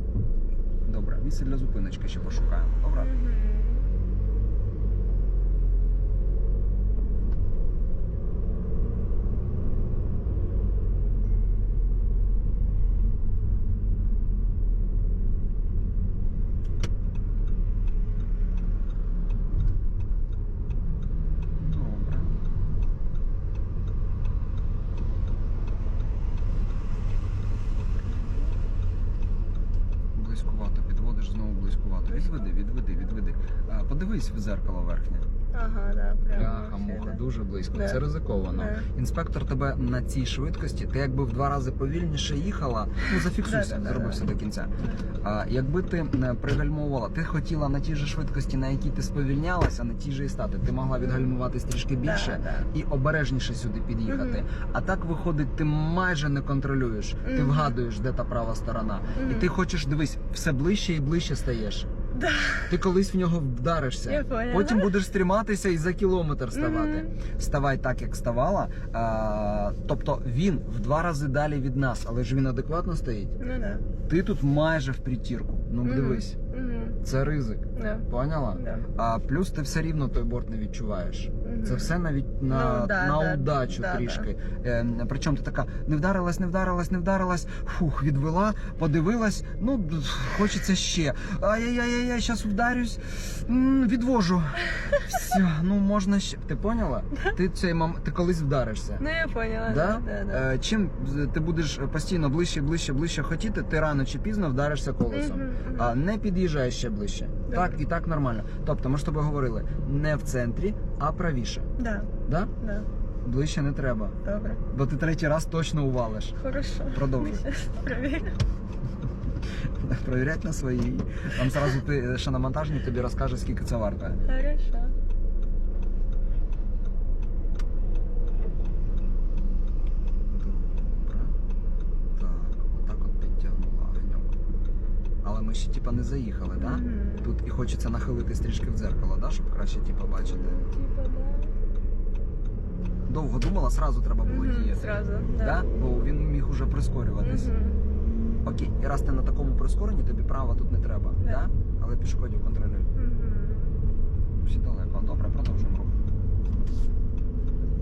Добре, місце для зупиночки ще пошукаємо. Добре? Добре. Близькувато близькувато. Відведи, відведи, відведи. Подивись в зеркало верхнє. Ага, да, прямо. Бляха, муха, дуже близько. Да. Це ризиковано. Да. Інспектор тебе на цій швидкості, ти якби в два рази повільніше їхала, ну зафіксуйся, Да, да, да, да. до кінця. А якби ти е, пригальмовувала, ти хотіла на тій же швидкості, на якій ти сповільнялася, на тій же і стати. Ти могла відгальмуватись трішки більше Да, да. і обережніше сюди під'їхати. Мгм. А так виходить, ти майже не контролюєш, ти Мгм. вгадуєш, де та права сторона. І ти хочеш дивись, все ближче і ближче стаєш. Да. Ти колись в нього вдаришся. Я поняла. Потім будеш стріматися і за кілометр ставати. Мгм. Ставай так, як ставала. А, тобто він в два рази далі від нас, але ж він адекватно стоїть. Ну да. Ти тут майже в притірку. Ну Мгм. дивись, Угу. Це ризик. Да. Поняла? Да. А плюс ти все рівно той борт не відчуваєш. Мгм. Це все навіть на, Ну, да, на да, удачу да, трішки. Е, причому ти така не вдарилась, не вдарилась, не вдарилась. Фух, відвела, подивилась. Ну хочеться ще. Ай-яй-яй, зараз вдарюсь. М, відвожу. Все, ну можна ще. Ти поняла? Ти цей мам, ти колись вдаришся. Ну я поняла. Да? Да, да. Е, Чим ти будеш постійно ближче, ближче, ближче хотіти, ти рано чи пізно вдаришся колесом. Мгм, мгм. А не під'їжджай ще ближче. Добре. Так і так нормально. Тобто, ми ж тобі говорили не в центрі, а правіше. Да, Да? да. Ближче не треба. Добре. Бо ти третій раз точно увалиш. Хорошо. Продовжуй. Щас Проверю. Провірять на своїй. Там зразу ти ще на монтажні тобі розкаже, скільки це варто. Хорошо. Добре. Так, отак от підтягнула огнем. Але ми ще типа не заїхали. Да? Мгм. Тут і хочеться нахилитись трішки в дзеркало, да? щоб краще типа бачити. Типа, да. Довго думала, сразу треба було Мгм, діяти. Сразу, Да? да. Бо він міг уже прискорюватись. Мгм. Окей, і раз ти на такому прискоренні, тобі права тут не треба, Да. да? але пішоходів контролюй. Мгм. Всі далеко. Добре, продовжуємо рух.